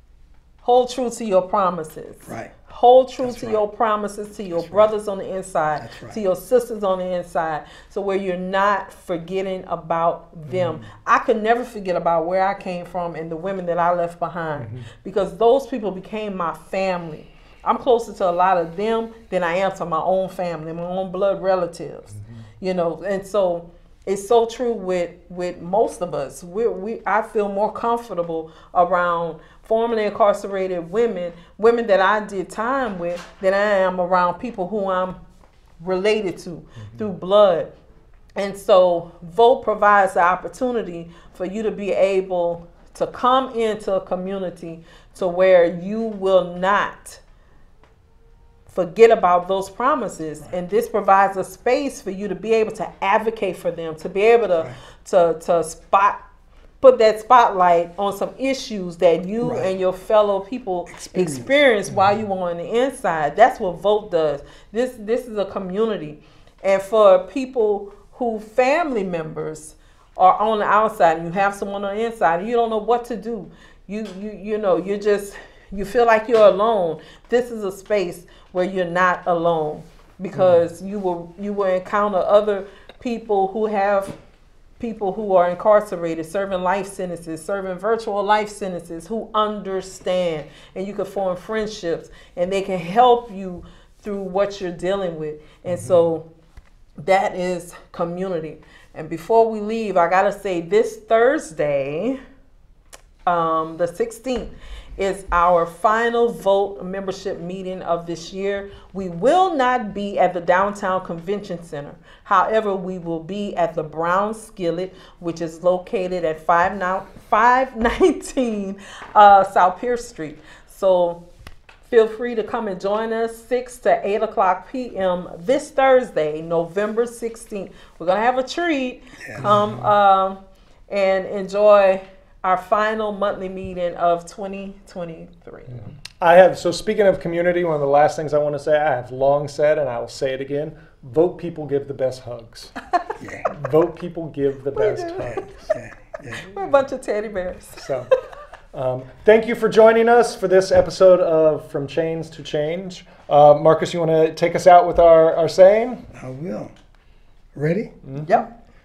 hold true to your promises. Right. Hold true That's to right. your promises to your brothers on the inside, right. to your sisters on the inside, so where you're not forgetting about them. Mm-hmm. I could never forget about where I came from and the women that I left behind Mm-hmm. because those people became my family. I'm closer to a lot of them than I am to my own family, my own blood relatives. Mm-hmm. You know, and so it's so true with with most of us. We we I feel more comfortable around formerly incarcerated women, women that I did time with, than I am around people who I'm related to mm-hmm. through blood. And so vote provides the opportunity for you to be able to come into a community to where you will not forget about those promises. And this provides a space for you to be able to advocate for them to be able to to to spot put that spotlight on some issues that you Right. and your fellow people Experience. experience mm-hmm. while you were on the inside. That's what vote does. This this is a community. And for people who family members are on the outside and you have someone on the inside and you don't know what to do. You you you know you just you feel like you're alone. This is a space where you're not alone because you will you will encounter other people who have people who are incarcerated serving life sentences serving virtual life sentences who understand and you can form friendships and they can help you through what you're dealing with. And so that is community. And before we leave i gotta say this thursday um, the 16th is our final vote membership meeting of this year. We will not be at the downtown convention center. However, we will be at the Brown Skillet, which is located at 5 now- 519 uh, South Pierce Street. So feel free to come and join us 6 to 8 o'clock p.m. this Thursday, November 16th. We're going to have a treat. Come um, and enjoy our final monthly meeting of 2023. I have, so speaking of community, one of the last things I want to say, I have long said, and I will say it again vote people give the best hugs. Yeah. vote people give the best do. hugs. Yeah. Yeah. We're a bunch of teddy bears. So, um, thank you for joining us for this episode of From Chains to Change. Uh, Marcus, you want to take us out with our, our saying? I will. Ready? Yep.